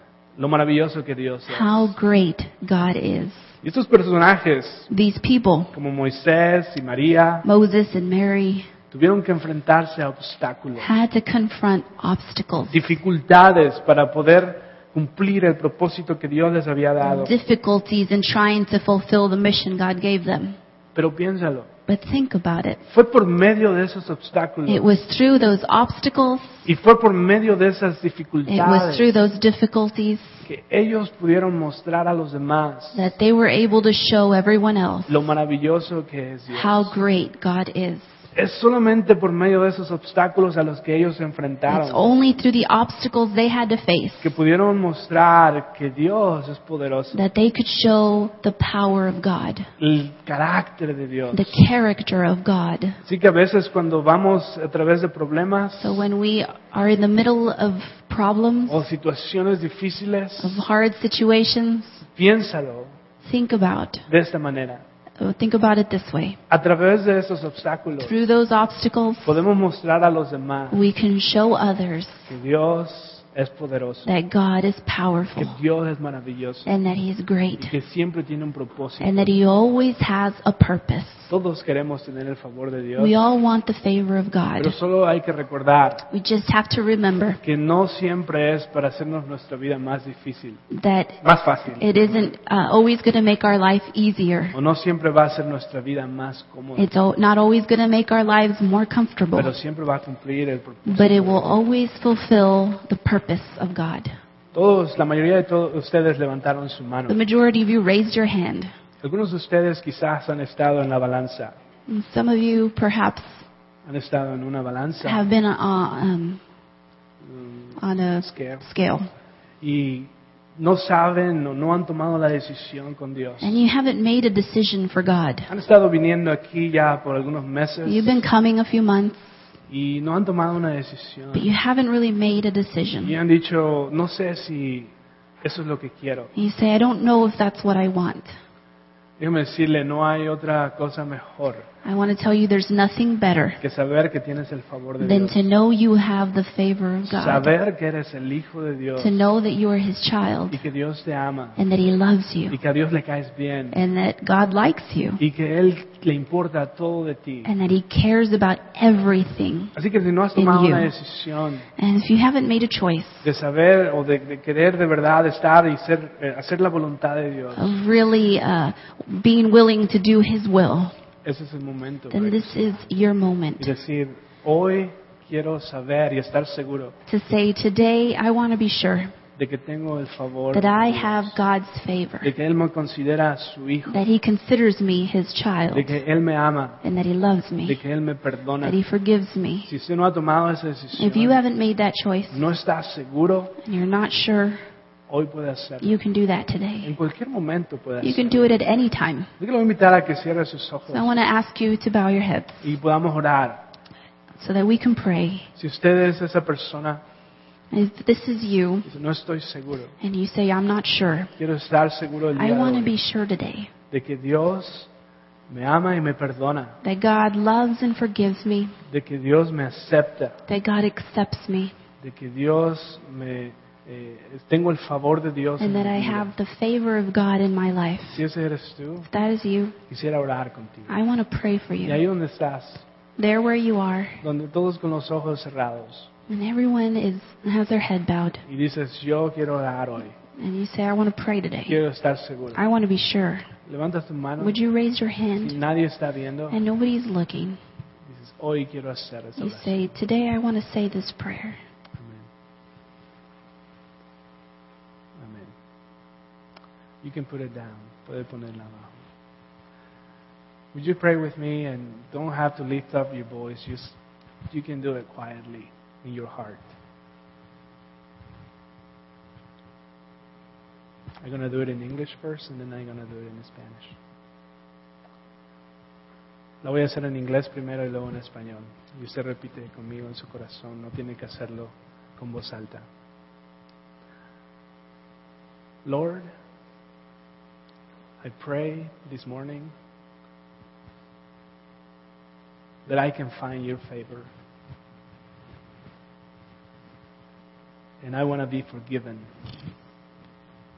lo maravilloso que Dios es. how great God is. Y estos personajes, These people, como Moisés y María, Moses and Mary, tuvieron que enfrentarse a obstáculos, had to confront obstacles, dificultades para poder cumplir el propósito que Dios les había dado. difficulties in trying to fulfill the mission God gave them. Pero piénsalo, But think about it. fue por medio de esos It obstáculos was through those obstacles, y fue por medio de esas it was dificultades through those difficulties que ellos pudieron mostrar a los demás that they were able to show everyone else lo maravilloso que es Dios. how great God is. Es solamente por medio de esos obstáculos a los que ellos se It's enfrentaron only through the obstacles they had to face que pudieron mostrar que Dios es poderoso, that they could show the power of God, el carácter de Dios. the character of God. Así que a veces cuando vamos a través de problemas So when we are in the middle of problems, o situaciones difíciles, of hard situations, piénsalo think about de esta manera. think about it this way. A través de esos obstáculos Through those obstacles, podemos mostrar a los demás we can show others que Dios es poderoso, that God is que powerful Dios es maravilloso and that He is great y que siempre tiene un propósito. and that He always has a purpose. Todos queremos tener el favor de Dios, We all want the favor of God. pero solo hay que recordar We just have to remember que no siempre es para hacernos nuestra vida más difícil, that más fácil, it isn't uh, always going to make our life easier. o no siempre va a ser nuestra vida más cómoda, It's al- not always going to make our lives more comfortable, pero siempre va a cumplir el propósito. but it will always fulfill the purpose of God. Todos, la mayoría de todos ustedes levantaron su mano. The majority of you raised your hand. Algunos de ustedes quizás han estado en la balanza, And Some of you perhaps han estado en una balanza have been uh, um, on a Scale. scale, y no saben o no han tomado la decisión con Dios. and you haven't made a decision for God. Han estado viniendo aquí ya por algunos meses You've been coming a few months, y no han tomado una decisión. but you haven't really made Y a decision. han dicho, no sé si eso es lo que quiero. You say, I don't know if that's what I want. Déjame decirle, no hay otra cosa mejor I want to tell you there's nothing better que saber que tienes el favor de than Dios. to know you have the favor of God, Saber que eres el hijo de Dios to know that you are His child, y que Dios te ama and that He loves y you, que a Dios le caes bien and that God likes you, y que Él le importa todo de ti. and that He cares about everything. Así que si no has In tomado you. una decisión And if you haven't made a choice de saber o de, de querer de verdad estar y ser, eh, hacer la voluntad de Dios, of really uh, being willing to do His will, ese es el momento. then para this is your moment Y decir, hoy quiero saber y estar seguro to say, Today I want to be sure de que tengo el favor that I de Dios, have God's favor, de que Él me considera su hijo, that He considers me His child, de que Él me ama, and that He loves de me, que Él me perdona. that He forgives me. Si usted no ha tomado esa If you decisión, haven't made that choice no está seguro, and you're not sure, hoy puede hacerlo. you can do that today. En cualquier momento puede You can hacerlo. do it at any time. Yo lo voy a invitar a que cierre sus ojos So I want to ask you to bow your heads y podamos orar. so that we can pray. Si usted es esa persona, And If this is you dice, no estoy seguro, and you say, I'm not sure, quiero estar seguro el I día de, want to hoy be sure today de que Dios me ama y me perdona, that God loves and forgives me, de que Dios me acepta, that God accepts me, de que Dios me... eh, tengo el favor de Dios. en and that mi I vida. have the favor of God in my life. Si ese eres tú, If that is you, quisiera orar contigo. I want to pray for Y ahí you. donde estás, There where you are, donde todos con los ojos cerrados, and everyone is has their head bowed, y dices, yo quiero orar hoy, and you say, I want to pray today. quiero estar seguro. I want to be sure. Levanta tu mano, Would you raise your si hand? nadie está viendo, And nobody's looking. dices, hoy quiero hacer esa You oración. say, Today I want to say this prayer. Amén. Amén. You can put it down. Puede ponerla abajo. Would you pray with me and don't have to lift up your voice. Just you can do it quietly in your heart. I'm going to do it in English first and then I'm going to do it in Spanish. La voy a hacer en inglés primero y luego en español. Y usted repite conmigo en su corazón, no tiene que hacerlo con voz alta. Lord, I pray this morning that I can find your favor. And I want to be forgiven.